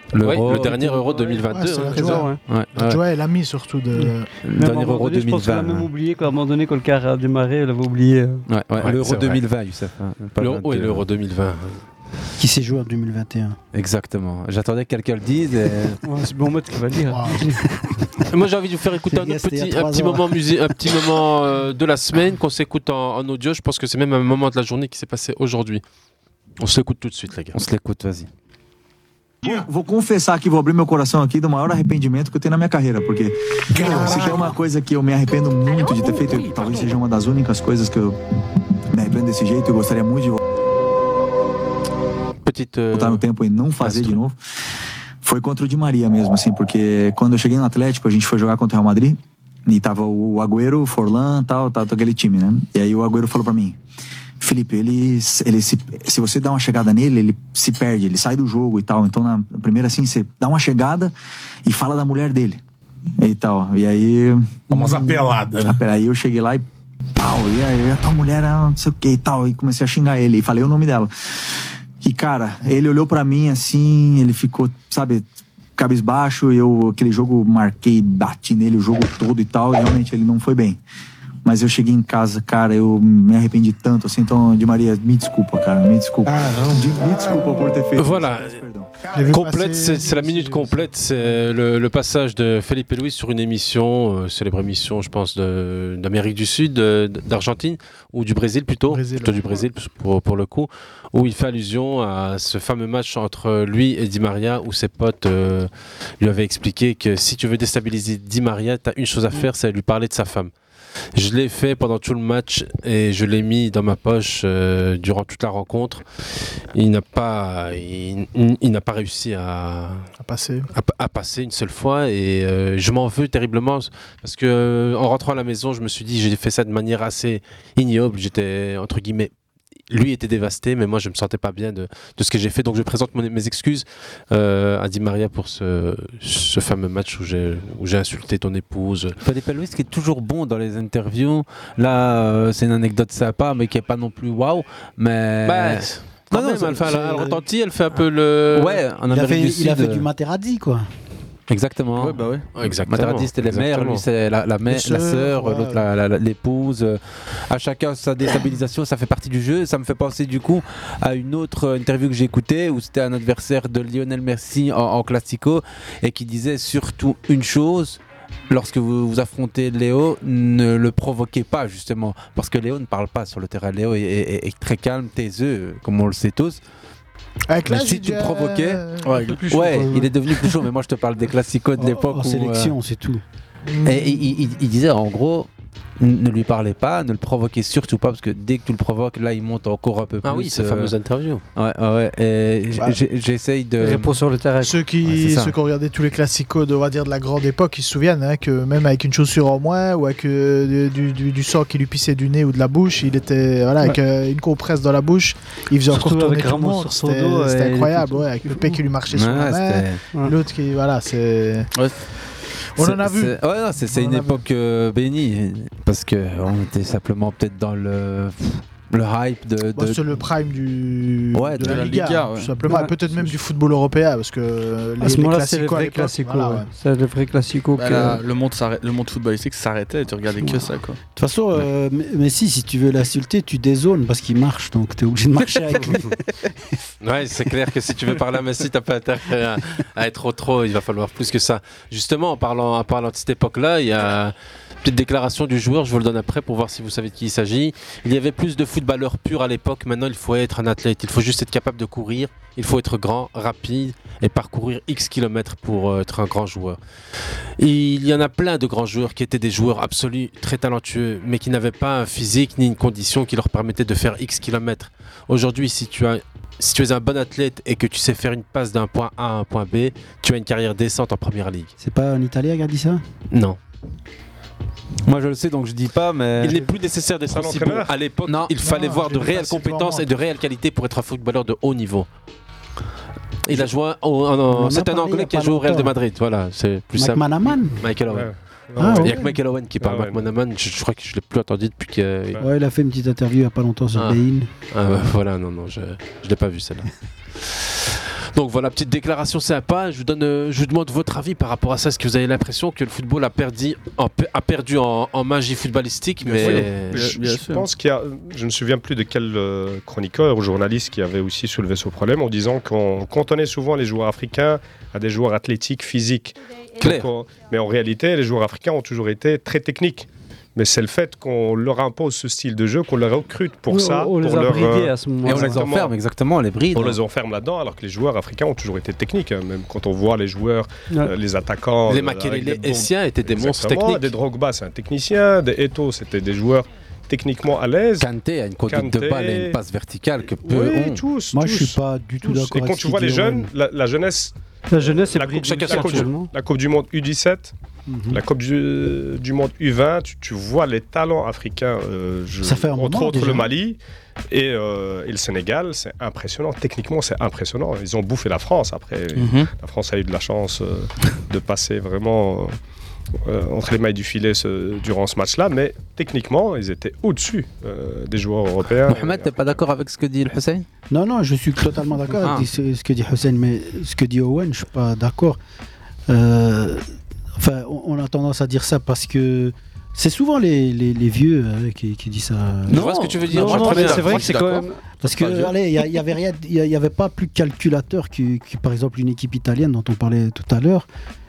Ouais, le dernier Euro 2022. Ouais, c'est hein. la joie. Ouais, La ouais. joie et l'ami surtout de. Le dernier Euro Je pense qu'on a 2020. même oublié qu'à un moment donné, quand le car a démarré, elle avait oublié. euh. hein. Ouais, ouais, Ouais, l'Euro c'est vrai. 2020, Youssef. hein, pas L'Euro- 22. oui, l'Euro 2020. qui s'est joué en 2021. Exactement. J'attendais que quelqu'un le dise. et- c'est bon mode qui va le dire. Euh, Moi, j'ai envie de vous faire écouter C'est un, bien, autre c'était il y a petit, un trois petit ans. moment, musée, un petit moment euh, de la semaine qu'on s'écoute en, en audio. Je pense que c'est même un moment de la journée qui s'est passé aujourd'hui. On se l'écoute tout de suite, les gars. On se l'écoute, vas-y. Vou- Vou confessar que vou abrir meu coração aqui do maior arrependimento que eu tenho na minha carreira, porque meu, se tem uma coisa que eu me arrependo muito de ter feito, e talvez seja uma das únicas coisas que eu me arrependo desse jeito, eu gostaria muito de Petite, voltar no tempo e não fazer de novo. Foi contra o Di Maria mesmo, assim, porque quando eu cheguei no Atlético, a gente foi jogar contra o Real Madrid, e tava o Agüero, o Forlan, tal, tal, todo aquele time, né? E aí o Agüero falou pra mim, Felipe, ele, ele se, se você dá uma chegada nele, ele se perde, ele sai do jogo e tal. Então, na primeira, assim, você dá uma chegada e fala da mulher dele e tal. E aí. Vamos apelada, né? Aí eu cheguei lá e. Pau, e aí a tua mulher era não sei o que e tal. E comecei a xingar ele e falei o nome dela. E, cara, ele olhou pra mim assim, ele ficou, sabe, cabisbaixo. e Eu, aquele jogo, marquei, bati nele o jogo todo e tal. E realmente ele não foi bem. Mas eu cheguei em casa, cara, eu me arrependi tanto, assim. Então, de Maria, me desculpa, cara, me desculpa. Ah, não. Me desculpa por ter feito. Voilà. Complète, c'est c'est la minute complète. C'est euh, le, le passage de Felipe Luis sur une émission, euh, célèbre émission, je pense, de- d'Amérique du Sud, euh, d'Argentine, ou du Brésil plutôt, plutôt du Brésil pour, pour le coup, où il fait allusion à ce fameux match entre lui et Di Maria, où ses potes euh, lui avaient expliqué que si tu veux déstabiliser Di Maria, tu as une chose à faire, c'est lui parler de sa femme. Je l'ai fait pendant tout le match et je l'ai mis dans ma poche euh, durant toute la rencontre. Il n'a pas, il, il- il n'a pas réussi à, à passer. à, passer une seule fois et euh, je m'en veux terriblement parce que euh, en rentrant à la maison, je me suis dit j'ai fait ça de manière assez ignoble. J'étais entre guillemets. Lui était dévasté, mais moi je me sentais pas bien de, de ce que j'ai fait. Donc je présente mon- mes excuses euh, à Di Maria pour ce, ce fameux match où j'ai où j'ai insulté ton épouse. Felipe Luis qui est toujours bon dans les interviews. Là, euh, c'est une anecdote sympa, mais qui est pas non plus waouh. Mais Bah, quand même, c'est- elle, fait- c'est- elle retentit, elle fait un peu le. Ouais, en euh, il a Amérique fait, du il a Sud, fait du euh, Materazzi quoi. Exactement. Ouais, bah ouais. Ouais, exactement. Materazzi, c'était les mères, Exactement. lui, c'est la, la, mère, Les sœurs, la sœur, ouais. l'autre, la- la- la- l'épouse. euh, À chacun sa déstabilisation, ça fait partie du jeu. Ça me fait penser, du coup, à une autre euh, interview que j'ai écoutée où c'était un adversaire de Lionel Messi en, en Classico et qui disait surtout une chose lorsque vous vous affrontez Léo, ne le provoquez pas justement, parce que Léo ne parle pas sur le terrain. Léo est, est- est très calme, taiseux, comme on le sait tous. Avec mais l'âge, Bah, si il tu le devient, provoquais, euh, un ouais, peu plus chaud, quoi, il est devenu plus chaud. Mais moi, je te parle des classicos de l'époque. en où, euh, sélection, c'est tout. Et il, il- il- il disait en gros. n- Ne lui parlez pas, ne le provoquez surtout pas, parce que dès que tu le provoques, là, il monte encore un peu plus. euh, Ah oui, ces fameuses interviews. Ouais, ouais, ouais, et j- Bah, j'ai- j'essaye de. réponds sur le terrain. Ceux qui, Ouais, c'est ça. ceux qui ont regardé tous les classicos, de, on va dire, de la grande époque, ils se souviennent hein, que même avec une chaussure en moins ou avec euh, du, du- du sang qui lui pissait du nez ou de la bouche, il était voilà, avec Ouais. euh, une compresse dans la bouche, il faisait Surtout encore tourner avec tout le Ramos monde. sur son C'était dos, c'était ouais, il incroyable, était ouais, avec le pec qui lui marchait sur Ouais, la main, c'était- l'autre qui, voilà, c'est... On C'est- en a vu. c'est- ouais, non, c'est c'est On en une a vu. époque euh, bénie parce que on était simplement peut-être dans le le hype de. Bah, de- c'est le prime du, Ouais, de, de la, la Liga, Liga, hein, ouais. tout simplement, Ouais. et peut-être même du football européen, parce que euh, À ce les moment-là, c'est les classicos à vrais l'époque, classicos. voilà, ouais. ouais. C'est les vrais classicos. Bah, que- là, le, monde s'arrête- le monde footballistique s'arrêtait et tu regardais que ça quoi. De toute façon, euh, M- Messi, si tu veux l'insulter, tu dézones parce qu'il marche, donc t'es obligé de marcher avec lui. Ouais, c'est clair que si tu veux parler à Messi, t'as pas intérêt à, à être trop trop. Il va falloir plus que ça. Justement, en parlant, en parlant de cette époque-là, il y a une petite déclaration du joueur. Je vous le donne après pour voir si vous savez de qui il s'agit. Il y avait plus de footballeurs purs à l'époque. Maintenant, il faut être un athlète. Il faut juste être capable de courir. Il faut être grand, rapide et parcourir X kilomètres pour euh, être un grand joueur. Il y en a plein de grands joueurs qui étaient des joueurs absolus, très talentueux, mais qui n'avaient pas un physique ni une condition qui leur permettait de faire X kilomètres. Aujourd'hui, si tu as si tu es un bon athlète et que tu sais faire une passe d'un point A à un point B, tu as une carrière décente en première ligue. C'est pas un Italien qui a dit ça Non. Moi, je le sais, donc je dis pas, mais. Il n'est plus nécessaire d'être Ça, aussi bon. l'entraîneur À l'époque, il fallait non, voir je de dis réelles pas, c'est compétences clairement. et de réelles qualités pour être un footballeur de haut niveau. Il a joué. au- en- On en en- a C'est un parlé il y Anglais a qui a pas joué au Real de longtemps. Madrid. Voilà, c'est plus Mike simple. Manaman Michael Owen. Ah, Il n'y a ouais. que Michael Owen qui Ah parle. Mike Manaman, je, je crois que je l'ai plus entendu depuis que. Ouais, il a fait une petite interview il y a pas longtemps sur Ah. Bein. Ah, bah, voilà, non, non, je ne l'ai pas vu celle-là. Donc voilà, petite déclaration sympa. Je vous, donne, euh, je vous demande votre avis par rapport à ça. Est-ce que vous avez l'impression que le football a perdu en, pe- a perdu en, en magie footballistique mais... Oui, je, je pense qu'il y a. Je ne me souviens plus de quel euh, chroniqueur ou journaliste qui avait aussi soulevé ce problème en disant qu'on cantonnait souvent les joueurs africains à des joueurs athlétiques, physiques. Clair. Donc, on- mais en réalité, les joueurs africains ont toujours été très techniques. Mais c'est le fait qu'on leur impose ce style de jeu, qu'on les recrute pour Oui, ça. on- on les pour a leur, euh, bridés à ce moment-là. Et on les enferme, exactement, on les bride. On les enferme là-dedans, alors que les joueurs africains ont toujours été techniques. hein. Même quand on voit les joueurs, Ouais. euh, les attaquants. Les euh, avec Makelele des bombes- Essien étaient des monstres Exactement, techniques. Des Drogba, c'est un technicien. Des Eto, c'était des joueurs techniquement à l'aise. Kanté a une conduite de Kanté. balle et une passe verticale que peu Oui, ont. tous. Moi, je tous, suis pas du tout tous. d'accord Et quand avec tu ce vois qu'il les dit, jeunes, Owen. la, la jeunesse. La jeunesse est la coupe, bridée la, coupe du, actuellement. la Coupe du Monde U17, Mhm. la Coupe du, du Monde U20, tu, tu vois les talents africains, euh, je- Ça fait un entre moment, autres déjà. le Mali et, euh, et le Sénégal, c'est impressionnant. Techniquement, c'est impressionnant. Ils ont bouffé la France après. Mhm. La France a eu de la chance euh, de passer vraiment euh, entre les mailles du filet ce- durant ce match-là, mais techniquement, ils étaient au-dessus euh, des joueurs européens. Mohamed, t'es pas d'accord avec ce que dit le Hussein Non, non, je suis totalement d'accord Ah. avec ce, ce que dit Hussein, mais ce que dit Owen, je suis pas d'accord. Euh, enfin, on, on a tendance à dire ça parce que c'est souvent les, les- les vieux euh, qui, qui disent ça. Je vois ce que tu veux dire. Non, Moi, je non, crois mais bien. c'est vrai Moi, que je c'est suis quand d'accord. même. Parce que, Pas vieux. allez, il y a- il y avait rien, il y a- il y avait pas plus calculateur que, que, par exemple, une équipe italienne dont on parlait tout à l'heure.